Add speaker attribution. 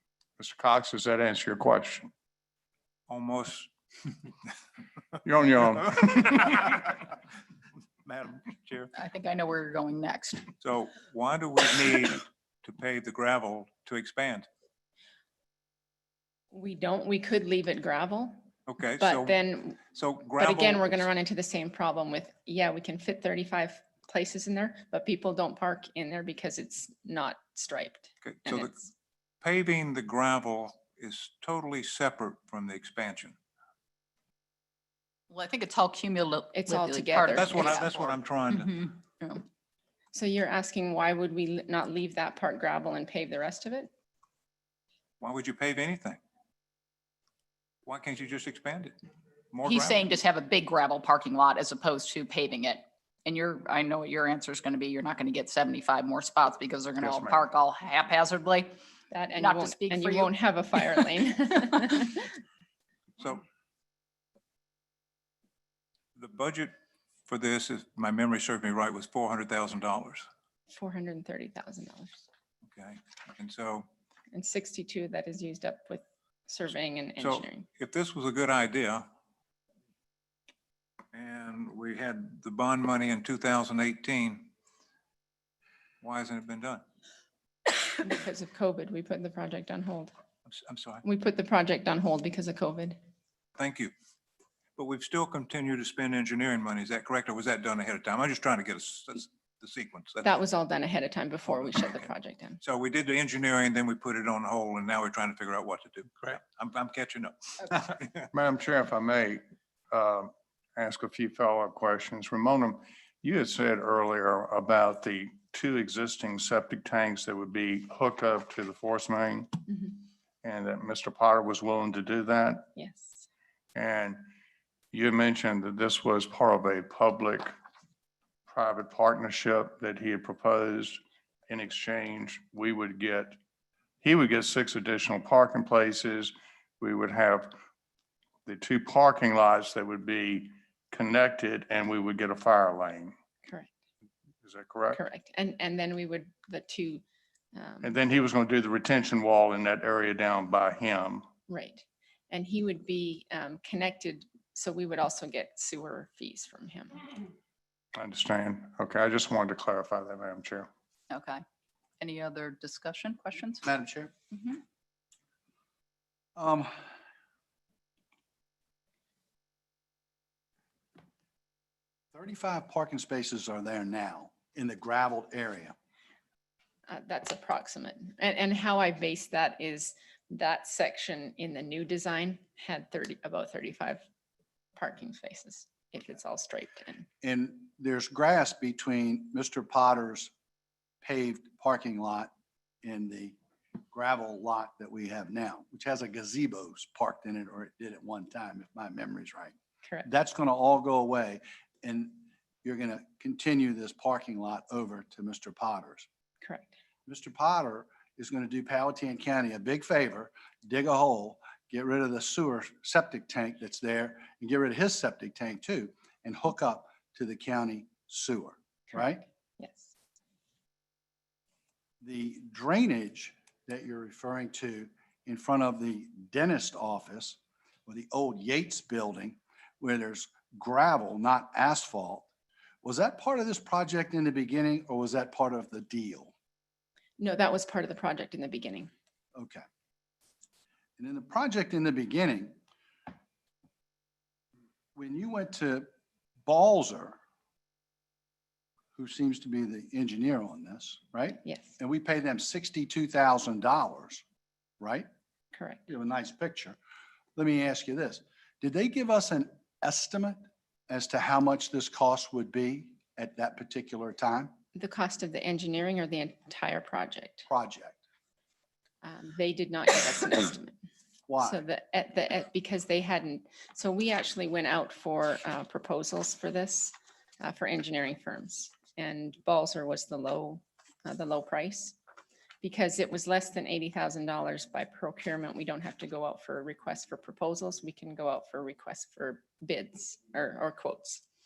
Speaker 1: Mr. Cox, does that answer your question? Almost. You're on your own.
Speaker 2: Madam Chair,
Speaker 3: I think I know where you're going next.
Speaker 2: so why do we need to pave the gravel to expand?
Speaker 3: We don't, we could leave it gravel,
Speaker 2: Okay,
Speaker 3: but
Speaker 2: so,
Speaker 3: then,
Speaker 2: so
Speaker 3: but
Speaker 2: gravel.
Speaker 3: again, we're going to run into the same problem with, yeah, we can fit 35 places in there, but people don't park in there because it's not striped.
Speaker 2: okay, So
Speaker 3: And
Speaker 2: the
Speaker 3: it's,
Speaker 2: paving the gravel is totally separate from the expansion.
Speaker 4: Well, I think it's all cumulative.
Speaker 3: It's all
Speaker 4: part
Speaker 3: together.
Speaker 4: of
Speaker 2: That's what I,
Speaker 3: Yeah.
Speaker 4: it.
Speaker 2: that's what I'm trying to,
Speaker 4: Mhm.
Speaker 3: um, so you're asking why would we l- not leave that part gravel and pave the rest of it?
Speaker 2: why would you pave anything? Why can't you just expand it? More
Speaker 4: He's
Speaker 2: gravel.
Speaker 4: saying just have a big gravel parking lot as opposed to paving it. And you're, I know what your answer is going to be. You're not going to get 75 more spots because they're going to
Speaker 1: Yes,
Speaker 4: all
Speaker 1: ma'am.
Speaker 4: park all haphazardly.
Speaker 3: That and you
Speaker 4: Not to
Speaker 3: won't,
Speaker 4: speak
Speaker 3: and
Speaker 4: for
Speaker 3: you
Speaker 4: you.
Speaker 3: won't have a fire lane.
Speaker 2: So the budget for this, if my memory serves me right, was four hundred thousand dollars,
Speaker 3: $430,000
Speaker 2: okay? And so
Speaker 3: and 62 of that is used up with surveying and
Speaker 2: So-
Speaker 3: engineering.
Speaker 2: if this was a good idea and we had the bond money in two thousand eighteen, why hasn't it been done?
Speaker 3: Because of COVID, we put the project on hold.
Speaker 2: I'm, s- I'm sorry.
Speaker 3: We put the project on hold because of COVID.
Speaker 2: Thank you. But we've still continued to spend engineering money. Is that correct? Or was that done ahead of time? I'm just trying to get a s- s- the sequence. That's-
Speaker 3: That was all done ahead of time before we shut the project down.
Speaker 2: So we did the engineering, then we put it on hold, and now we're trying to figure out what to do.
Speaker 1: Correct.
Speaker 2: I'm, I'm catching up.
Speaker 1: Madam Chair, if I may, uh, ask a few follow-up questions. Ramona, you had said earlier about the two existing septic tanks that would be hooked up to the force main
Speaker 3: Mhm.
Speaker 1: and that Mr. Potter was willing to do that.
Speaker 3: Yes,
Speaker 1: And you mentioned that this was part of a public-private partnership that he had proposed. In exchange, we would get, he would get six additional parking places. We would have the two parking lots that would be connected and we would get a fire lane.
Speaker 3: correct,
Speaker 1: Is that correct?
Speaker 3: correct. And, and then we would, the two, um,
Speaker 1: And then he was going to do the retention wall in that area down by him.
Speaker 3: right. And he would be um, connected, so we would also get sewer fees from him.
Speaker 1: I understand. Okay, I just wanted to clarify that, Madam Chair.
Speaker 4: Okay. Any other discussion, questions?
Speaker 5: Madam Chair.
Speaker 4: Mhm.
Speaker 5: Um. Thirty-five parking spaces are there now in the gravelled area.
Speaker 3: Uh, That's approximate. And, and how I base that is that section in the new design had 30, about 35 parking spaces, if it's all striped in.
Speaker 5: And there's grass between Mr. Potter's paved parking lot and the gravel lot that we have now, which has a gazebo parked in it, or it did at one time, if my memory's right.
Speaker 3: Correct,
Speaker 5: That's going to all go away, and you're going to continue this parking lot over to Mr. Potter's.
Speaker 3: correct.
Speaker 5: Mr. Potter is going to do Palatine County a big favor, dig a hole, get rid of the sewer septic tank that's there and get rid of his septic tank too and hook up to the county sewer, right?
Speaker 3: correct. Yes.
Speaker 5: The drainage that you're referring to in front of the dentist office or the old Yates building where there's gravel, not asphalt, was that part of this project in the beginning or was that part of the deal?
Speaker 3: No, that was part of the project in the beginning.
Speaker 5: Okay. And in the project in the beginning, when you went to Balzer, who seems to be the engineer on this, right?
Speaker 3: Yes,
Speaker 5: And we paid them sixty-two thousand dollars, right?
Speaker 3: correct.
Speaker 5: You have a nice picture. Let me ask you this. Did they give us an estimate as to how much this cost would be at that particular time,
Speaker 3: The cost of the engineering or the entire project?
Speaker 5: project?
Speaker 3: Um, They did not give us an estimate.
Speaker 5: Why?
Speaker 3: So the, at the, at- because they hadn't, so we actually went out for uh, proposals for this, uh, for engineering firms. And Balzer was the low, uh, the low price. Because it was less than eighty thousand dollars by procurement, we don't have to go out for a request for proposals. We can go out for requests for bids or, or quotes.